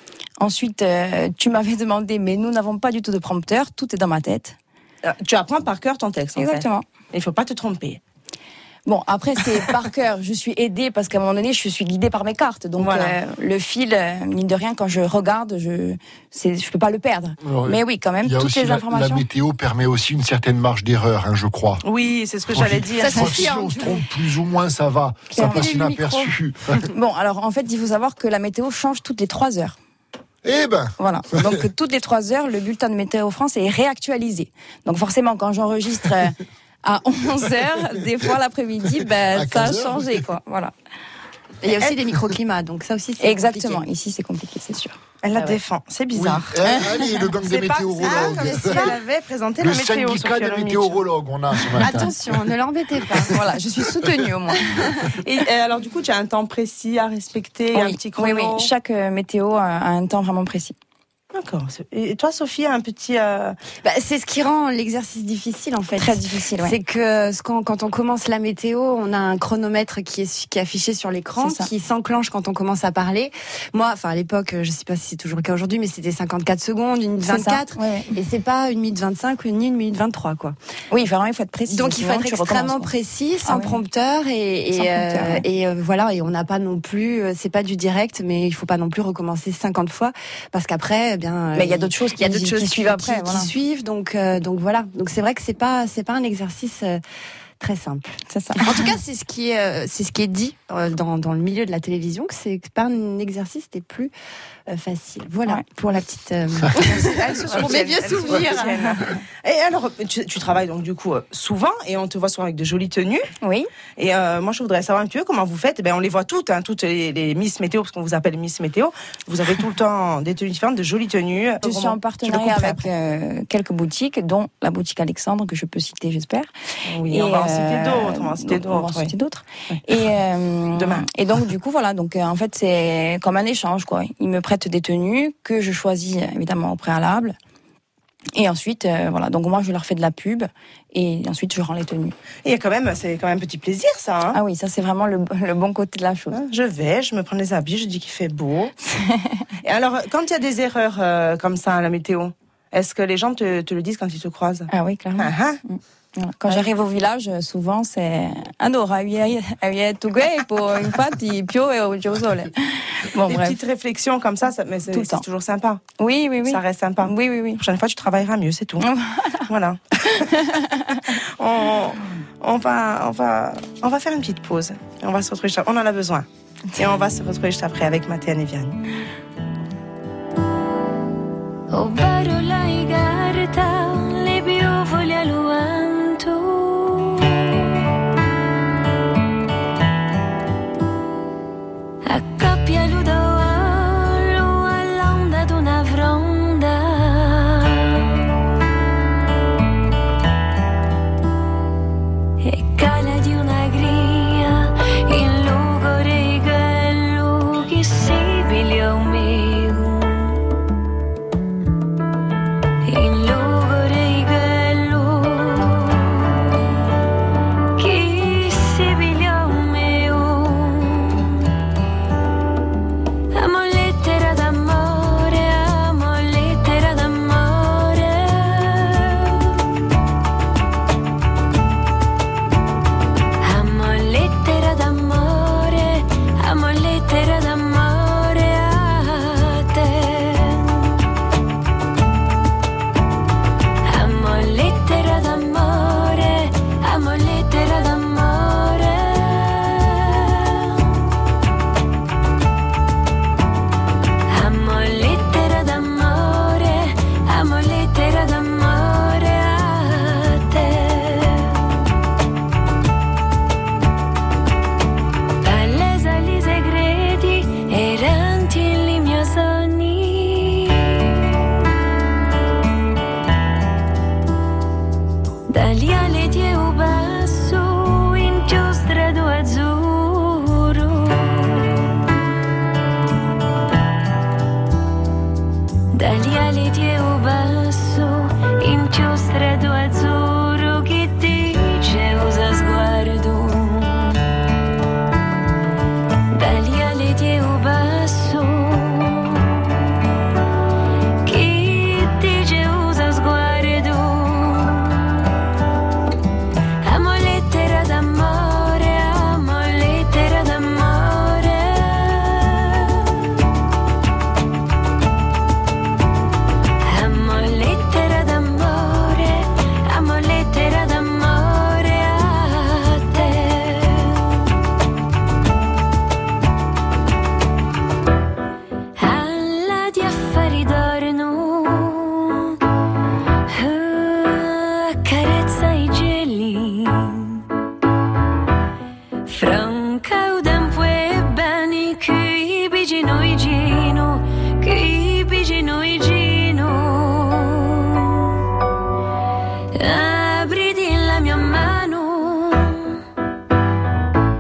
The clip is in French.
Ensuite, euh, tu m'avais demandé, mais nous n'avons pas du tout de prompteur. Tout est dans ma tête. Alors, Euh, Tu apprends par cœur ton texte. en fait. Exactement. Il faut pas te tromper. Bon, après, c'est par cœur. Je suis aidée parce qu'à un moment donné, je suis guidée par mes cartes. Donc, Voilà. euh, le fil, euh, mine de rien, quand je regarde, je c'est- je peux pas le perdre. Alors, Mais oui, quand même, Il y a toutes aussi les la, la informations. météo permet aussi une certaine marge d'erreur, hein, je crois. Oui, c'est ce que Franchi- j'allais dire. Ça, Je crois que suffit, si hein, on se tu trompe plus ou moins, ça va. Ça Clairement. passe Filer le inaperçu. bon, alors en fait, il faut savoir que la météo change toutes les trois heures. eh ben, Voilà. Donc, toutes les trois heures, le bulletin de Météo France est réactualisé. Donc, forcément, quand j'enregistre euh, à 11 heures, des fois l'après-midi, À ben, ça a 15 heures. changé, quoi. Voilà. Et Il y a aussi des microclimats, donc ça aussi c'est Exactement. Ici, c'est compliqué, c'est sûr. Elle la Ah ouais. défend. C'est oui. bizarre. Eh, allez, le gang des C'est pas ça, météorologues. comme si elle avait présenté Le la météo. syndicat Sophia des Lomnic. météorologues, on a ce matin. Attention, ne l'embêtez pas. Voilà, je suis soutenue au moins. Et, et alors, du coup, tu as un temps précis à respecter, un petit chrono. oui, oui. Chaque euh, météo a a un temps vraiment précis. D'accord. C'est- Et toi, Sophie, un petit. euh, Bah, c'est ce qui rend l'exercice difficile en fait. Très difficile, ouais. C'est que euh, ce qu'on- quand on commence la météo, on a un chronomètre qui est, su- qui est affiché sur l'écran, C'est ça. qui s'enclenche quand on commence à parler. Moi, enfin à l'époque, euh, je sais pas si c'est toujours le cas aujourd'hui, mais c'était 54 secondes, une minute C'est ça. 24. Ouais, ouais. Et c'est pas une minute 25 ni une minute 23 quoi. Oui, vraiment, il faut être précis. Donc il faut sinon, être tu recommences, extrêmement quoi. précis, Ah sans oui. prompteur et, et, Sans prompteur, euh, ouais. et, euh, voilà et on n'a pas non plus euh, c'est pas du direct mais il faut pas non plus recommencer 50 fois parce qu'après eh bien euh, Mais il y a d'autres choses il y a qui- d'autres qui choses suivent après, qui, voilà. suivent donc euh, donc voilà donc c'est vrai que c'est pas c'est pas un exercice euh, très simple. C'est ça. En tout cas, c'est ce qui est euh, c'est ce qui est dit euh, dans, dans le milieu de la télévision que c'est que pas un exercice des plus euh, faciles. Voilà Ouais. pour la petite euh, elles se Pour mes soutiennent, vieux elles se souvenirs. soutiennent. Et alors, tu, tu travailles donc du coup euh, souvent et on te voit souvent avec de jolies tenues. Oui. Et euh, moi, je voudrais savoir un petit peu comment vous faites. Eh Ben, on les voit toutes, hein, toutes les, les Miss Météo, parce qu'on vous appelle Miss Météo. Vous avez tout le temps des tenues différentes, de jolies tenues. Je suis en partenariat avec euh, quelques boutiques, dont la boutique Alexandre, que je peux citer, j'espère. Oui, on va en citer euh, d'autres. On va en citer donc, on va en d'autres. oui. citer d'autres. Et, euh, Demain. Et donc, du coup, voilà. Donc, euh, en fait, c'est comme un échange, quoi. Ils me prêtent des tenues que je choisis, évidemment, au préalable. Et ensuite, euh, voilà. Donc moi, je leur fais de la pub et ensuite, je rends les tenues. Et il y a quand même, c'est quand même un petit plaisir, ça. hein. Ah oui, ça, c'est vraiment le, le bon côté de la chose. Hein, Je vais, je me prends les habits, je dis qu'il fait beau. Et alors, quand il y a des erreurs euh, comme ça à la météo, est-ce que les gens te, te le disent quand ils te croisent Ah oui, clairement. Ah, ah. Voilà. Quand j'arrive au village, euh, souvent, c'est alors, il y a tout gay pour une pâte, il pio et au sole. Bon, Des bref. petites réflexions comme ça, ça- mais c'est Tout le c'est temps. toujours sympa. Oui, oui, oui. Ça reste sympa. Oui, oui, oui. La prochaine fois, tu travailleras mieux, c'est tout. voilà. on, on va, on, va, on va faire une petite pause. Et on va se retrouver juste après. On en a besoin. Et on va se retrouver juste après avec Mathéane et Vianney. Obbarola igarta lebio volia luantu Accappia ludo allo all'onda d'una fronda E cala di una gria il lugo regalo che sibili a un mio in luogo dei gallo chi si viglia un meo amo lettera d'amore amo lettera d'amore Amo lettera d'amore amo lettera d'amore a te Amo lettera d'amore, amo lettera d'amore. Amo lettera d'amore, amo lettera d'amore a te. Palese agli segreti erranti nei miei sogni. Dagli ali di basso in giostrado azzurro Dagli ali di basso in giostrado azzurro che dice usa sguardo Dagli ali di basso che dice usa sguardo Amo lettera d'amore, amo lettera d'amore Amo lettera d'amore, amo lettera d'amore a te alla di affari d'orno Ah, carezza i geli franca udampo e bani che i bigino i gino che i bigino i gino apri di la mia mano